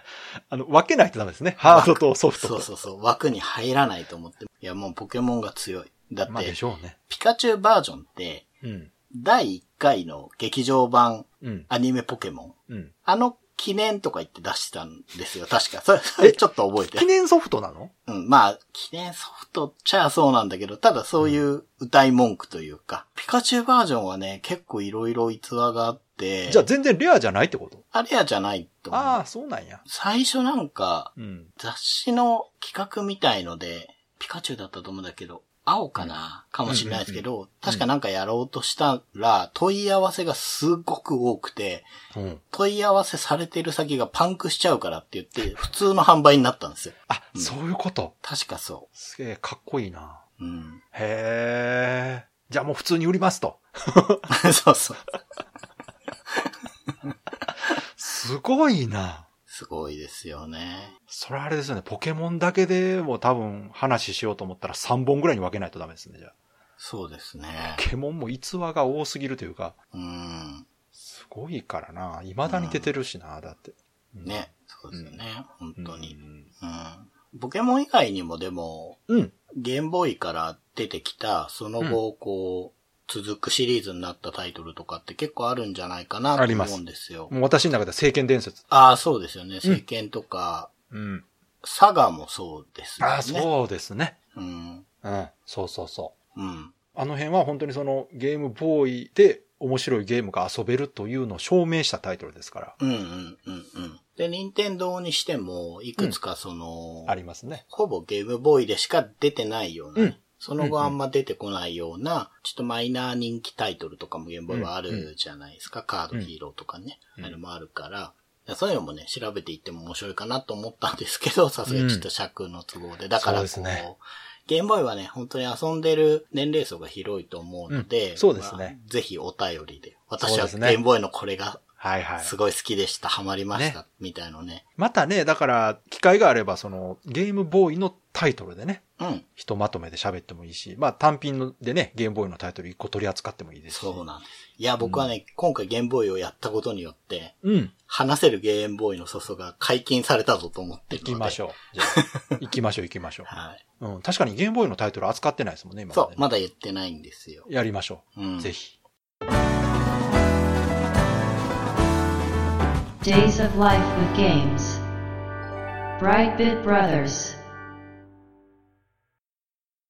あの、分けないとダメですね。ハードとソフトそうと。そうそう、枠に入らないと思って。いや、もうポケモンが強い。だっまあてで、しょうね。ピカチュウバージョンって、うん。第1回の劇場版うん。アニメポケモン。うん。あの記念とか言って出したんですよ、確か。それ、それちょっと覚えて記る。念ソフトなのうん、まあ、記念ソフトっちゃそうなんだけど、ただそういう歌い文句というか、ピカチュウバージョンはね、結構いろいろ逸話があって、じゃあ全然レアじゃないってことあれやじゃないと思う。ああ、そうなんや。最初なんか、うん。雑誌の企画みたいので、ピカチュウだったと思うんだけど、青かな、かもしれないですけど、確かなんかやろうとしたら、問い合わせがすごく多くて、うん。問い合わせされてる先がパンクしちゃうからって言って、普通の販売になったんですよ。あ、そういうこと。確かそすげえ、かっこいいな。う。 うん。へえ。じゃあもう普通に売りますと。そうそう。すごいな。すごいですよね。それあれですよね。ポケモンだけでも多分話しようと思ったら3本ぐらいに分けないとダメですね、じゃあ。そうですねポ。ケモンも逸話が多すぎるというか、うん。すごいからな。未だに出てるしな、だって。うんね。。そうですよね。本当に。に。うん。ポケモン以外にもでも、うん。ゲームボーイから出てきた、その後、こう、続くシリーズになったタイトルとかって結構あるんじゃないかなあとります思うんですよ。もう私の中では聖剣伝説。ああ、そうですよね。聖剣とか、うん。サガもそうですよね。ああ、そうですね。うん。うん。そうそうそう。うん。あの辺は本当にそのゲームボーイで面白いゲームが遊べるというのを証明したタイトルですから。うんうんうんうん。で、任天堂にしても、いくつかその、ありますね。ほぼゲームボーイでしか出てないような、うんその後あんま出てこないような、ちょっとマイナー人気タイトルとかもゲームボーイはあるじゃないですか。カードヒーローとかね。うんあれもあるから、そういうのもね、調べていっても面白いかなと思ったんですけど、さすがにちょっと尺の都合で。だからこう、そうですねゲームボーイはね、本当に遊んでる年齢層が広いと思うので、うんそうですねまあぜひお便りで。私はそうですゲねームボーイのこれがはいはい。すごい好きでした、ハマりました、みたいのね。またね、だから、機会があれば、その、ゲームボーイのタイトルでね、うん。ひとまとめで喋ってもいいし、まあ単品のでね、ゲームボーイのタイトル一個取り扱ってもいいですし。そうなんです。いや、僕はね、今回ゲームボーイをやったことによって、うん。話せるゲームボーイの素素が解禁されたぞと思ってる行ので。きましょう。じゃ あ行きましょう行きましょはい。う。うん。確かにゲームボーイのタイトル扱ってないですもんね、今まそでう、まだ言ってないんですよ。やりましょうう。ん。ぜひ。 Days of Life with Games. Brightbit Brothers.